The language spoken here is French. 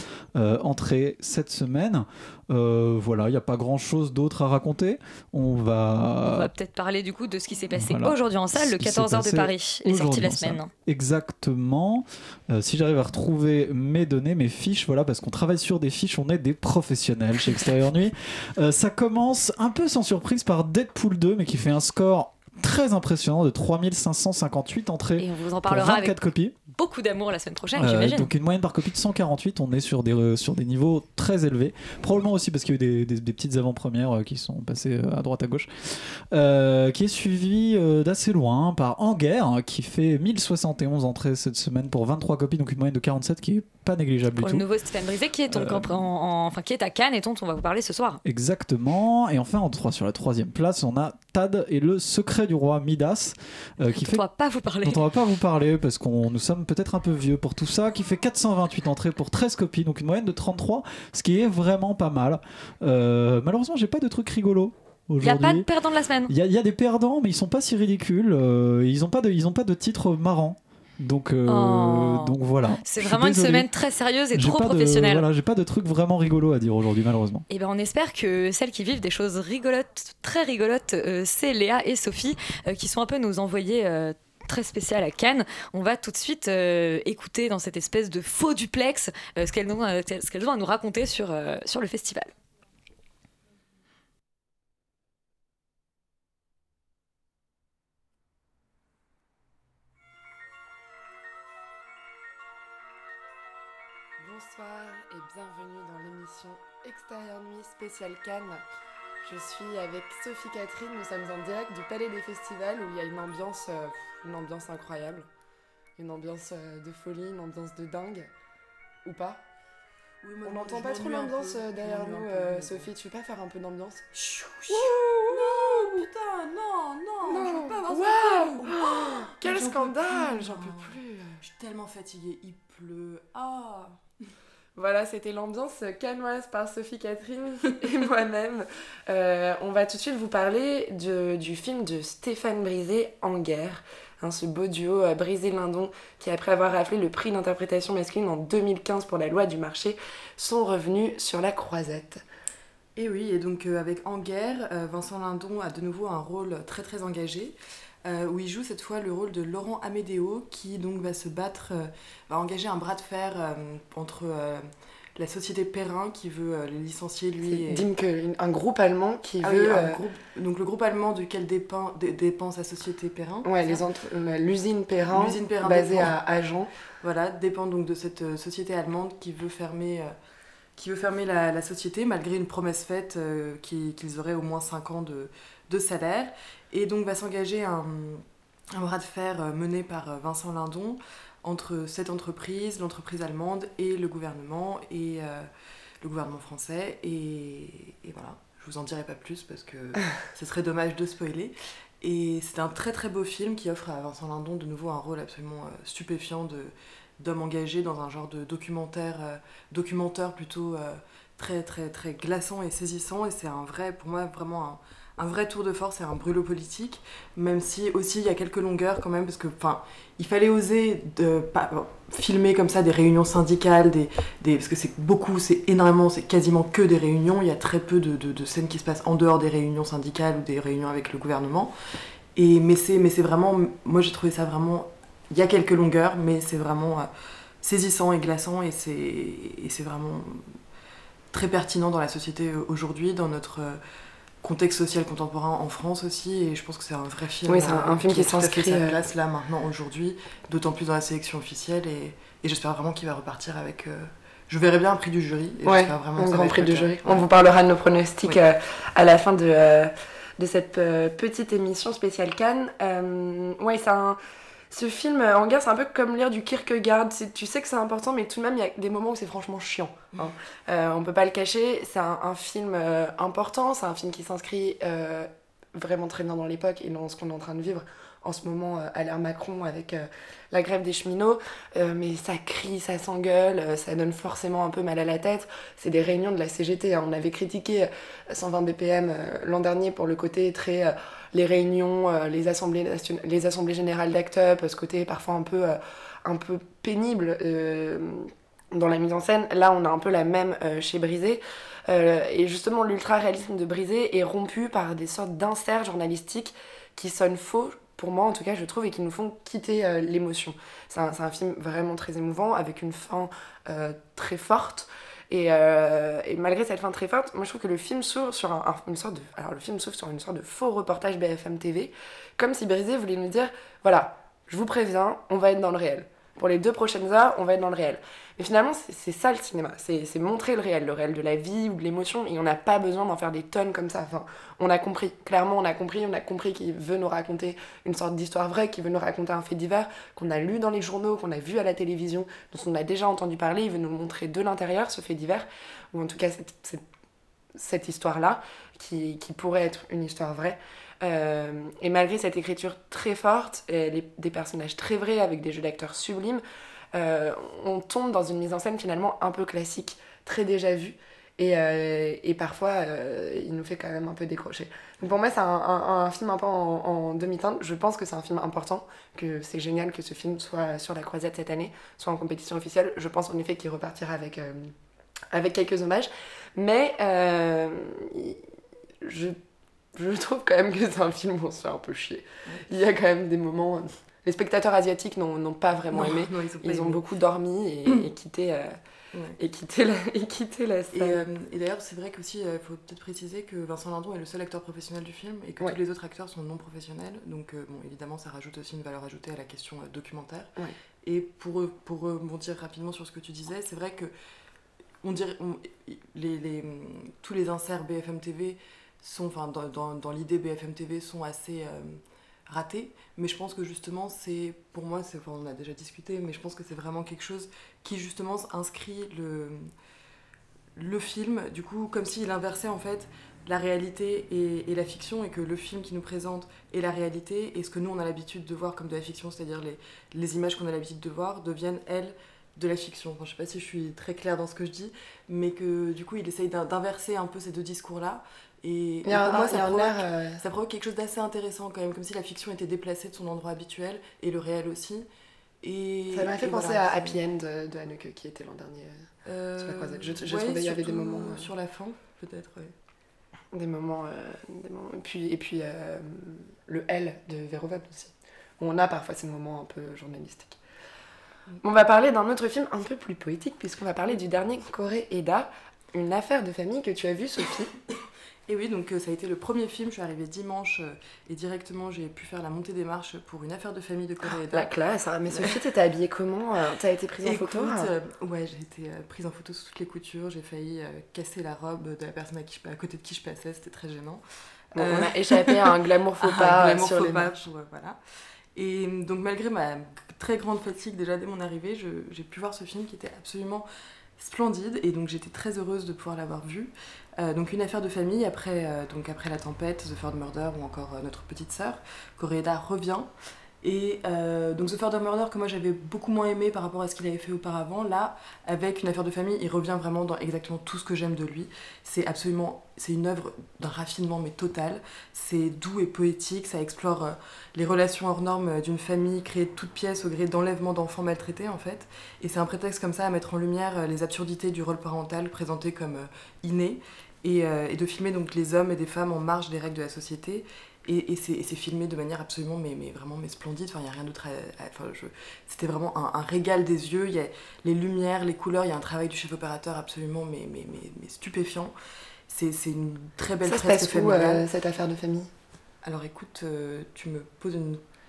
Euh, entrée cette semaine. Euh, voilà, il n'y a pas grand chose d'autre à raconter. On va. On va peut-être parler du coup de ce qui s'est passé Voilà. aujourd'hui en salle, le qui s'est 14h de Paris, les sorties de la semaine. Exactement. Euh, si j'arrive à retrouver mes données, mes fiches, voilà, parce qu'on travaille sur des fiches, on est des professionnels chez Extérieur Nuit. Ça commence un peu sans surprise par Deadpool 2, mais qui fait un score très impressionnant de 3558 entrées. Et on vous en pour parlera 24 avec copies. Beaucoup d'amour la semaine prochaine, Euh, j'imagine. donc une moyenne par copie de 148, on est sur des, euh, sur des niveaux très élevés. Probablement aussi parce qu'il y a eu des, des- des petites avant-premières euh, qui sont passées à droite à gauche. Euh, qui est suivi d'assez loin par En Guerre, qui fait 1071 entrées cette semaine pour 23 copies, donc une moyenne de 47 qui est pas négligeable Pour du le tout. nouveau Stéphane Brisé qui est donc Euh, en- en- enfin qui est à Cannes et dont on va vous parler ce soir. Exactement. Et enfin, en trois, sur la troisième place, on a Tad et le secret du roi Midas, euh, qui Dont fait on va pas vous parler. dont on va pas vous parler parce qu'on nous sommes peut-être un peu vieux pour tout ça, qui fait 428 entrées pour 13 copies, donc une moyenne de 33, ce qui est vraiment pas mal. Euh, malheureusement, j'ai pas de truc rigolo Il n'y a pas de aujourd'hui. perdant de la semaine. Il y, a- il y a des perdants, mais ils sont pas si ridicules. euh, ils ont pas de, ils ont pas de titre marrant. Donc, euh, Oh. donc voilà. C'est vraiment une semaine très sérieuse et trop de- professionnelle. voilà, j'ai pas de truc vraiment rigolo à dire aujourd'hui, malheureusement. Et ben on espère que celles qui vivent des choses rigolotes, très rigolotes, euh, c'est Léa et Sophie, euh, qui sont un peu nos envoyés euh, très spéciales à Cannes. On va tout de suite euh, écouter dans cette espèce de faux duplex euh, ce qu'elles ont, euh, à nous raconter sur, sur le festival. Bonsoir et bienvenue dans l'émission Extérieur Nuit spéciale Cannes. Je suis avec Sophie Catherine, nous sommes en direct du Palais des Festivals où il y a une ambiance, euh, une ambiance incroyable. Une ambiance euh, de folie, une ambiance de dingue. Ou pas? On n'entend pas trop l'ambiance euh, derrière nous, euh, Sophie. Tu veux pas faire un peu d'ambiance? Non, putain, non, non, Non. je veux pas avoir. Oh, quel scandale, j'en peux plus. Je suis tellement fatiguée, il pleut. Ah Voilà, c'était l'ambiance canoise par Sophie Catherine et moi-même. Euh, on va tout de suite vous parler du film de Stéphane Brisé, En guerre. Hein, ce beau duo euh, Brisé-Lindon qui, après avoir raflé le prix d'interprétation masculine en 2015 pour la loi du marché, sont revenus sur la croisette. Et oui, et donc euh, avec En guerre, Vincent Lindon a de nouveau un rôle très très engagé, euh, où il joue cette fois le rôle de Laurent Amédéo, qui donc va se battre, euh, va engager un bras de fer euh, entre la société Perrin qui veut euh, le licencier lui et... Dimke, un groupe allemand qui Ah oui, veut... un groupe- donc le groupe allemand duquel dépend, dé- dépend sa société Perrin. ouais, les ça entre- l'usine Perrin, L'usine Perrin basée dépend. à Agen. Voilà, dépend donc de cette société allemande qui veut fermer, qui veut fermer la, la société malgré une promesse faite euh, qui- qu'ils auraient au moins 5 ans de, de salaire. Et donc va s'engager un, un bras de fer euh, mené par euh, Vincent Lindon entre cette entreprise, l'entreprise allemande et le gouvernement et euh, le gouvernement français. Et, et voilà, je vous en dirai pas plus parce que ce serait dommage de spoiler. Et c'est un très très beau film qui offre à Vincent Lindon de nouveau un rôle absolument stupéfiant de d'homme engagé dans un genre de documentaire, euh, documentaire plutôt euh, très très très glaçant et saisissant. Et c'est un vrai, pour moi, vraiment un, un vrai tour de force et un brûlot politique. Même si aussi il y a quelques longueurs quand même, parce que enfin, il fallait oser de pas, bon, filmer comme ça des réunions syndicales, des, des, parce que c'est beaucoup, c'est énormément, c'est quasiment que des réunions. Il y a très peu de, de, scènes qui se passent en dehors des réunions syndicales ou des réunions avec le gouvernement. Et, mais c'est vraiment, moi j'ai trouvé ça vraiment, il y a quelques longueurs, mais c'est vraiment euh, saisissant et glaçant et c'est vraiment très pertinent dans la société euh, aujourd'hui, dans notre euh, contexte social contemporain en France aussi. Et je pense que c'est un vrai film. Oui, c'est un- un film qui fait s'inscrit, sa euh, place là maintenant aujourd'hui, d'autant plus dans la sélection officielle et, et j'espère vraiment qu'il va repartir avec. euh, je verrai bien un prix du jury. Et Ouais, vraiment un grand prix du jury. On vous parlera de nos pronostics Oui. euh, à la fin de, euh, de cette petite émission spéciale Cannes. Ouais, c'est un... Ce film euh, en guerre, c'est un peu comme lire du Kierkegaard. Tu sais que c'est important, mais tout de même, il y a des moments où c'est franchement chiant. hein. Euh, on peut pas le cacher. C'est un, un film euh, important. C'est un film qui s'inscrit euh, vraiment très bien dans l'époque et dans ce qu'on est en train de vivre en ce moment euh, à l'ère Macron avec euh, la grève des cheminots. Euh, mais ça crie, ça s'engueule, ça donne forcément un peu mal à la tête. C'est des réunions de la CGT. hein. On avait critiqué euh, 120 BPM l'an dernier pour le côté très. les réunions, les, assemblées générales d'Act ce côté parfois un peu, pénible dans la mise en scène. Là, on a un peu la même chez Brisé. Et justement, l'ultra-réalisme de Brisé est rompu par des sortes d'inserts journalistiques qui sonnent faux, pour moi en tout cas, je trouve, et qui nous font quitter euh, l'émotion. C'est un, film vraiment très émouvant, avec une fin euh, très forte. Et, euh, et malgré cette fin très forte, moi je trouve que le film s'ouvre sur un- un- une sorte de. Alors le film sur une sorte de faux reportage BFM TV, comme si Brisé voulait nous dire voilà, je vous préviens, on va être dans le réel. Pour les deux prochaines heures, on va être dans le réel. Mais finalement, c'est ça le cinéma. C'est montrer le réel, le réel de la vie ou de l'émotion. Et on n'a pas besoin d'en faire des tonnes comme ça. On a compris. Clairement, on a compris. On a compris qu'il veut nous raconter une sorte d'histoire vraie, qu'il veut nous raconter un fait divers qu'on a lu dans les journaux, qu'on a vu à la télévision, dont on a déjà entendu parler. Il veut nous montrer de l'intérieur, ce fait divers. Ou en tout cas, cette, histoire-là, qui, pourrait être une histoire vraie. Euh, et malgré cette écriture très forte, des personnages très vrais avec des jeux d'acteurs sublimes, euh, on tombe dans une mise en scène finalement un peu classique, très déjà vue. Et, euh, et parfois, euh, il nous fait quand même un peu décrocher. Donc pour moi, c'est un, film un peu en, demi-teinte. Je pense que c'est un film important, que c'est génial que ce film soit sur la croisette cette année, soit en compétition officielle. Je pense en effet qu'il repartira avec, avec quelques hommages. Mais je, je trouve quand même que c'est un film où on se fait un peu chier. Il y a quand même des moments... Les spectateurs asiatiques n'ont pas vraiment Non, aimé. non, ils ont ils beaucoup dormi et, et quitté, euh, Ouais. et quitté la, et quitté la Et, salle. euh, et d'ailleurs, c'est vrai qu'aussi, il faut peut-être préciser que Vincent Lindon est le seul acteur professionnel du film et que Ouais. tous les autres acteurs sont non professionnels. Donc, euh, bon, évidemment, ça rajoute aussi une valeur ajoutée à la question euh, documentaire. Ouais. Et pour, pour rebondir rapidement sur ce que tu disais, c'est vrai que on dirait, on- les, les- tous les inserts BFM TV sont, enfin, dans, dans, dans l'idée BFM TV, sont assez euh, ratés. Mais je pense que justement, c'est, pour moi, c'est, enfin, on a déjà discuté, mais je pense que c'est vraiment quelque chose qui justement inscrit le, film, du coup, comme s'il inversait en fait la réalité et, et la fiction, et que le film qui nous présente est la réalité, et ce que nous on a l'habitude de voir comme de la fiction, c'est-à-dire les, images qu'on a l'habitude de voir, deviennent elles de la fiction. Enfin, je sais pas si je suis très claire dans ce que je dis, mais que du coup il essaye d'in- d'inverser un peu ces deux discours-là. Et, et moi, ça provoque, air, euh, ça provoque quelque chose d'assez intéressant quand même, comme si la fiction était déplacée de son endroit habituel, et le réel aussi. Et, Ça m'a fait penser voilà, à Happy End de, de Haneke qui était l'an dernier euh, sur la croisette. Je, je ouais, trouvais qu'il y avait des moments. euh, Sur la fin, peut-être, ouais. Des moments. euh, des moments- Et puis, et puis euh, le L de Verhoeven aussi. Où on a parfois ces moments un peu journalistiques. On va parler d'un autre film un peu plus poétique, puisqu'on va parler du dernier Corée Eda, une affaire de famille que tu as vu, Sophie. Et oui, donc euh, ça a été le premier film. Je suis arrivée dimanche euh, et directement j'ai pu faire la montée des marches pour une affaire de famille de Corée. La classe, hein. mais Sophie, t'étais habillée comment euh, T'as été prise en Écoute, photo Ouais, j'ai été prise en photo sous toutes les coutures. J'ai failli casser la robe de la personne à, qui je- à côté de qui je passais. C'était très gênant. Bon, on a échappé à un glamour faux un pas glamour sur faux les pas pour, voilà. Et donc malgré ma très grande fatigue déjà dès mon arrivée, j'ai pu voir ce film qui était absolument splendide et donc j'étais très heureuse de pouvoir l'avoir vu. Euh, donc une affaire de famille après, euh, donc après la tempête, The Third Murder ou encore euh, notre petite sœur, Coréda revient. Et donc The Third Murder que moi j'avais beaucoup moins aimé par rapport à ce qu'il avait fait auparavant, là avec une affaire de famille, il revient vraiment dans exactement tout ce que j'aime de lui. C'est absolument, c'est une œuvre d'un raffinement mais total. C'est doux et poétique, ça explore les relations hors normes d'une famille créée de toutes pièces au gré d'enlèvement d'enfants maltraités en fait. Et c'est un prétexte comme ça à mettre en lumière les absurdités du rôle parental présenté comme inné et, euh, et de filmer donc les hommes et des femmes en marge des règles de la société. Et, et c'est filmé de manière absolument mais, mais vraiment mais splendide. Enfin, il n'y a rien d'autre enfin, je- C'était vraiment un, un régal des yeux. Il y a les lumières, les couleurs, il y a un travail du chef opérateur absolument mais, mais, mais, mais stupéfiant. C'est une très belle Ça se passe où, euh, cette affaire de famille? Alors écoute, euh, tu me poses une.